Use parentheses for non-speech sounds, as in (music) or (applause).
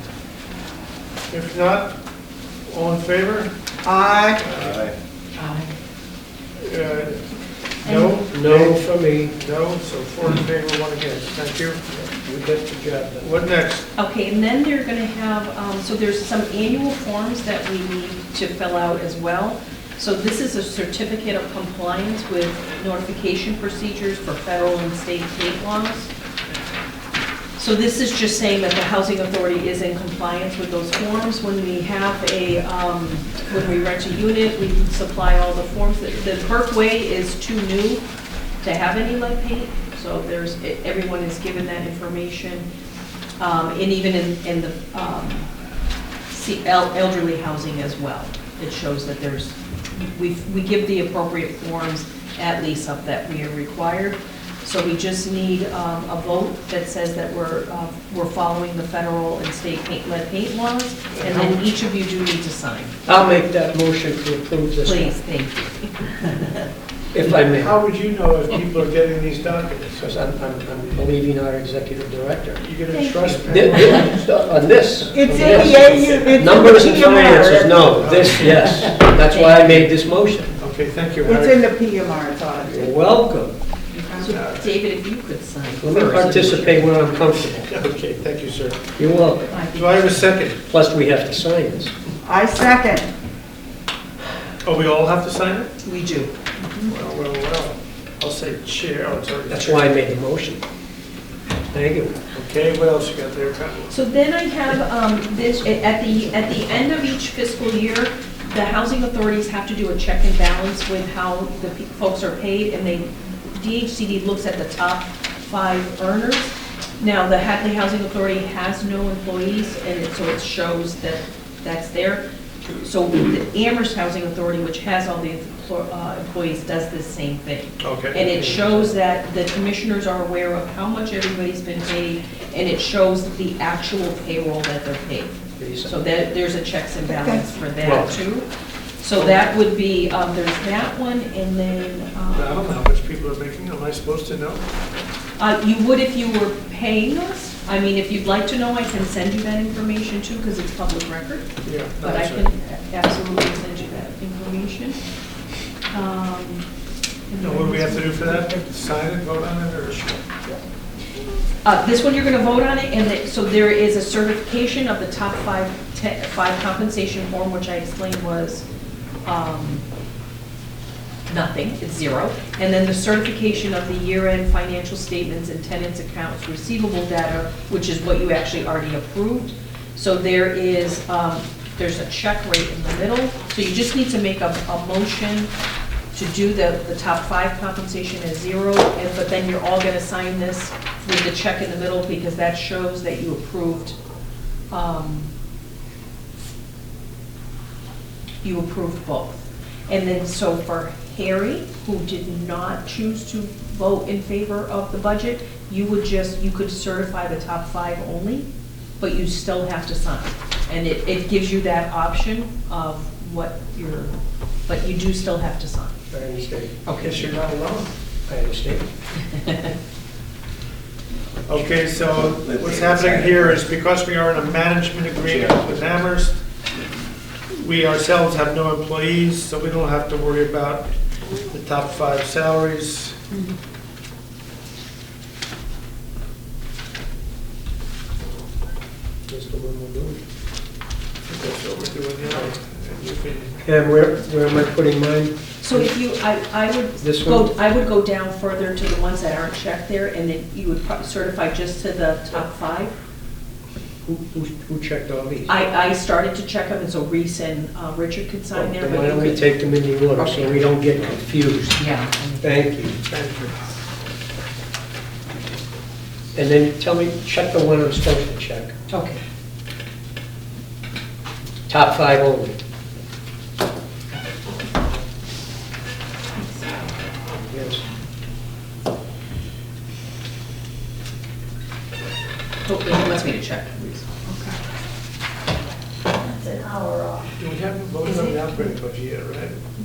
If not, all in favor? Aye. Aye. Uh, No? No from me, No, so four in favor, one against. Thank you. you get the job done. What next? Okay, and then they're going to have, um, so there's some annual forms that we need to fill out as well. So this is a certificate of compliance with notification procedures for federal and state gate laws. So this is just saying that the housing authority is in compliance with those forms. When we have a, um, when we rent a unit, we supply all the forms. The the Berkway is too new to have any lead paint, so there's, everyone is given that information. Um, And even in, in the um, see, el- elderly housing as well, it shows that there's, we, we give the appropriate forms at lease-up that we are required. So we just need um, a vote that says that we're, uh, we're following the federal and state paint, lead paint laws, and then each of you do need to sign. I'll make that motion to approve this one, Please, thank you. if I may. How would you know if people are getting these documents? Because I'm, I'm I'm believing our executive director. You gonna trust me? Thi- thi- (laughs) On this. It's on in this. the AU, it's in the Numbers and PMR. finances, no, this, yes. That's why I made this motion. Okay, thank you, It's in Harry. the PMR, it's on. You're welcome. So David, if you could sign. Let me first. participate when I'm comfortable. Okay, thank you, sir. You're welcome. Do I have a second? Plus, we have to sign this. I second. Oh, we all have to sign it? We do. Well, well, well. I'll say chair, oh, it's already. That's chair. why I made the motion. Thank you. Okay, what else you got there, Pat? So then I have um, this, at the, at the end of each fiscal year, the housing authorities have to do a check and balance with how the pe- folks are paid, and they, DHCD looks at the top five earners. Now, the Hadley Housing Authority has no employees, and it- so it shows that that's there. So the Amherst Housing Authority, which has all the emplo- uh, employees, does the same thing. And Okay. it shows that the commissioners are aware of how much everybody's been paid, and it shows the actual payroll that they're paid. So that, there's a checks and balance for Well- that too. So that would be, um, there's that one, and then, I don't know um, how much people are making, am I supposed to know? uh, you would if you were paying us. I mean, if you'd like to know, I can send you that information too, because it's public record. Yeah. no, But I sorry. can absolutely send you that information. Um, and And what do we then- have to do for that? Sign it, vote on it, or? Uh, This one, you're going to vote on it, and it- so there is a certification of the top five, te- five compensation form, which I explained was um, nothing, it's zero. And then the certification of the year-end financial statements and tenants' accounts receivable data, which is what you actually already approved. So there is, um, there's a check right in the middle, so you just need to make a, a motion to do the, the top five compensation as zero, and- but then you're all gonna sign this with the check in the middle, because that shows that you approved, um, you approved both. And then, so for Harry, who did not choose to vote in favor of the budget, you would just, you could certify the top five only, but you still have to sign. And it, it gives you that option of what your, but you do still have to sign. (laughs) I understand. Okay, you're not alone. I understand. Okay, so what's happening here is because we are in a management agreement with Amherst, we ourselves have no employees, so we don't have to worry about the top five salaries. Just the one we're doing. That's what we're doing now. And you can- And where, where am I putting mine? So if you, I, I would This go, one? I would go down further to the ones that aren't checked there, and then you would pro- certify just to the top five. Who, who who checked all these? I, I started to check them, and so Reese and uh, Richard could sign there. Then but Why you don't we could- take them in the order, so we don't get confused? Yeah. Thank you. Thank you. And then tell me, check the one I'm supposed to check. Okay. Top five only. Yes. Oh, he wants me to check. That's an hour off. Do we haven't voted on the operating budget yet, right?